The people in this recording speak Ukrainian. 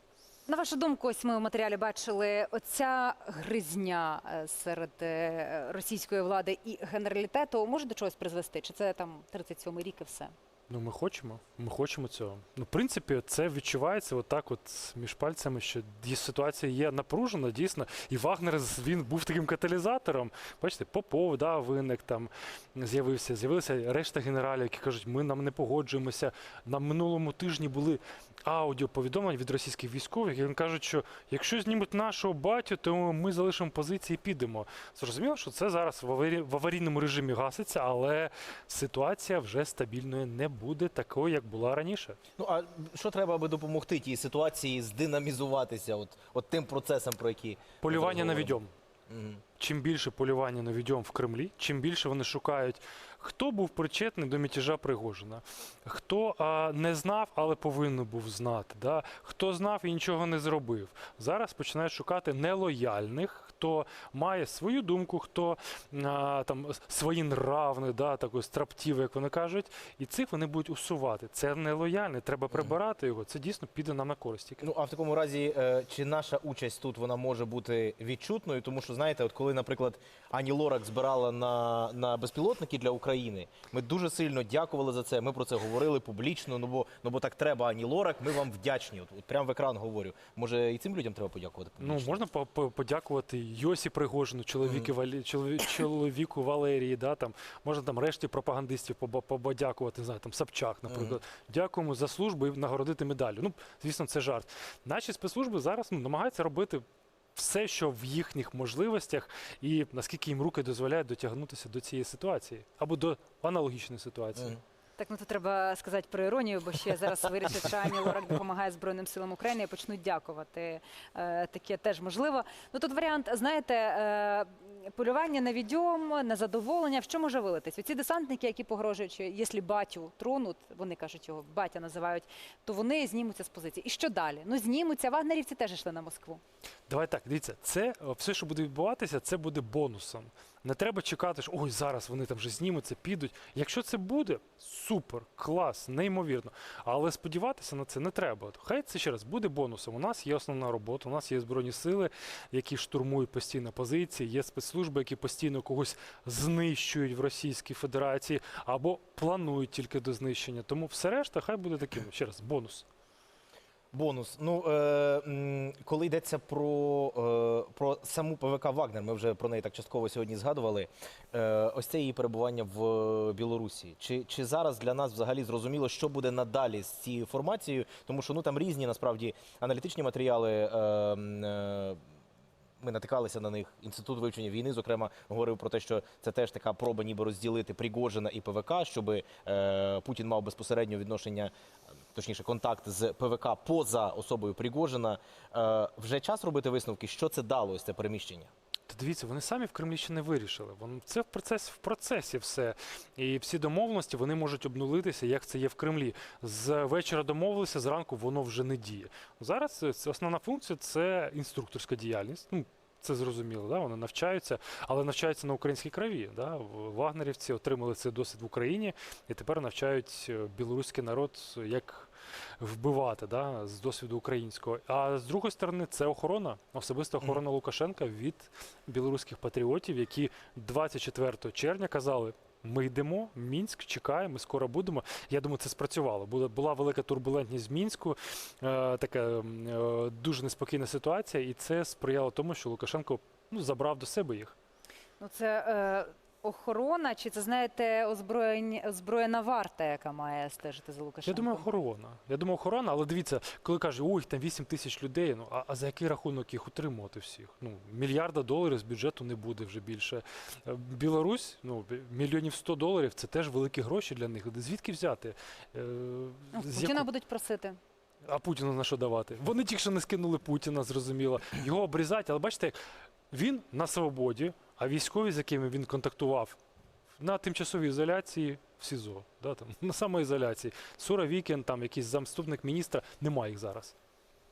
На вашу думку, ось ми в матеріалі бачили оця гризня е, серед е, російської влади і генералітету може до чогось призвести? Чи це там 37-й рік і все? Ну, ми хочемо. Ми хочемо цього. Ну, в принципі, це відчувається отак, от між пальцями, що ситуація є напружена, дійсно. І Вагнер він був таким каталізатором. Бачите, Попов, да, виник там з'явився. З'явилися решта генералів, які кажуть, ми нам не погоджуємося. На минулому тижні були аудіоповідомлення від російських військових, які кажуть, що якщо знімуть нашого батю, то ми залишимо позиції і підемо. Зрозуміло, що це зараз в аварі- в аварійному режимі гаситься, але ситуація вже стабільною не буде такою, як була раніше. Ну а що треба, аби допомогти тій ситуації здинамізуватися, от, от тим процесам, про які Полювання на відьом. Чим більше полювання на відьом в Кремлі, чим більше вони шукають, хто був причетний до мятежа Пригожина, хто а, не знав, але повинен був знати, да? хто знав і нічого не зробив. Зараз починають шукати нелояльних, хто має свою думку, хто а, там свої нравни, да, такої страптіви, як вони кажуть, і цих вони будуть усувати. Це нелояльне, треба прибирати його. Це дійсно піде нам на користь. Ну а в такому разі, е, чи наша участь тут вона може бути відчутною? Тому що знаєте, от коли, наприклад, Ані Лорак збирала на, на безпілотники для України, ми дуже сильно дякували за це. Ми про це говорили публічно. Ну бо ну бо так треба, Ані Лорак. Ми вам вдячні. От, от прямо в екран говорю. Може, і цим людям треба подякувати Ну, можна по- по- подякувати Йосі Пригожину, чоловіки, Валі, чолові- чоловіку Валерії, да, там, можна там решті пропагандистів поба- побадякувати, не знаю, там Собчак, наприклад. Дякуємо за службу і нагородити медаллю. Ну, звісно, це жарт. Наші спецслужби зараз ну, намагаються робити все, що в їхніх можливостях, і наскільки їм руки дозволяють дотягнутися до цієї ситуації або до аналогічної ситуації. Так, ну тут треба сказати про іронію, бо ще зараз вирішать, що Ані Лорак допомагає Збройним силам України і почнуть дякувати. Е, таке теж можливо. Ну тут варіант, знаєте, е, полювання на відьом, на задоволення. В що може вилитись? Оці десантники, які погрожують, що якщо батю тронуть, вони кажуть його батя називають, то вони знімуться з позиції. І що далі? Ну знімуться. Вагнерівці теж йшли на Москву. Давай так, дивіться, це все, що буде відбуватися, це буде бонусом. Не треба чекати, що ой, зараз вони там вже знімуться, підуть. Якщо це буде, супер, клас, неймовірно. Але сподіватися на це не треба. Хай це ще раз буде бонусом. У нас є основна робота, у нас є збройні сили, які штурмують постійно позиції, є спецслужби, які постійно когось знищують в Російській Федерації або планують тільки до знищення. Тому все решта, хай буде таким ще раз бонус. Бонус. Ну е, коли йдеться про, е, про саму ПВК Вагнер, ми вже про неї так частково сьогодні згадували. Е, ось це її перебування в Білорусі. Чи, чи зараз для нас взагалі зрозуміло, що буде надалі з цією формацією? Тому що ну там різні насправді аналітичні матеріали. Е, е, ми натикалися на них. Інститут вивчення війни, зокрема, говорив про те, що це теж така проба, ніби розділити Пригожина і ПВК, щоб е, Путін мав безпосередньо відношення, точніше, контакт з ПВК поза особою Пригожина. Е, вже час робити висновки, що це дало ось це переміщення. Та дивіться, вони самі в Кремлі ще не вирішили. Вон це в процесі в процесі все. І всі домовленості вони можуть обнулитися, як це є в Кремлі. З вечора домовилися, зранку воно вже не діє. Зараз це основна функція це інструкторська діяльність. Ну, це зрозуміло, да? вони навчаються, але навчаються на українській крові. Да? Вагнерівці отримали цей досвід в Україні і тепер навчають е, білоруський народ, як вбивати да? з досвіду українського. А з другої сторони, це охорона, особиста охорона Лукашенка від білоруських патріотів, які 24 червня казали. Ми йдемо, Мінськ, чекаємо, скоро будемо. Я думаю, це спрацювало. Була, була велика турбулентність в Мінську, е, така е, дуже неспокійна ситуація, і це сприяло тому, що Лукашенко ну, забрав до себе їх. Ну це е, охорона, чи це знаєте, озброєнь, озброєна варта, яка має стежити за Лукашенком? Я думаю, охорона. Я думаю, охорона, але дивіться, коли каже, ой, там 8 тисяч людей. Ну а, а за який рахунок їх утримувати всіх? Ну мільярда доларів з бюджету не буде вже більше. Е, Білорусь, ну мільйонів 100 доларів це теж великі гроші для них. Звідки взяти? Е, Ну, Путіна яку- будуть просити. А Путіну на що давати? Вони тільки що не скинули Путіна, зрозуміло. Його обрізати, але бачите, він на свободі, а військові, з якими він контактував, на тимчасовій ізоляції в СІЗО, да, там, на самоізоляції. Суровікін, там якийсь замступник міністра, немає їх зараз.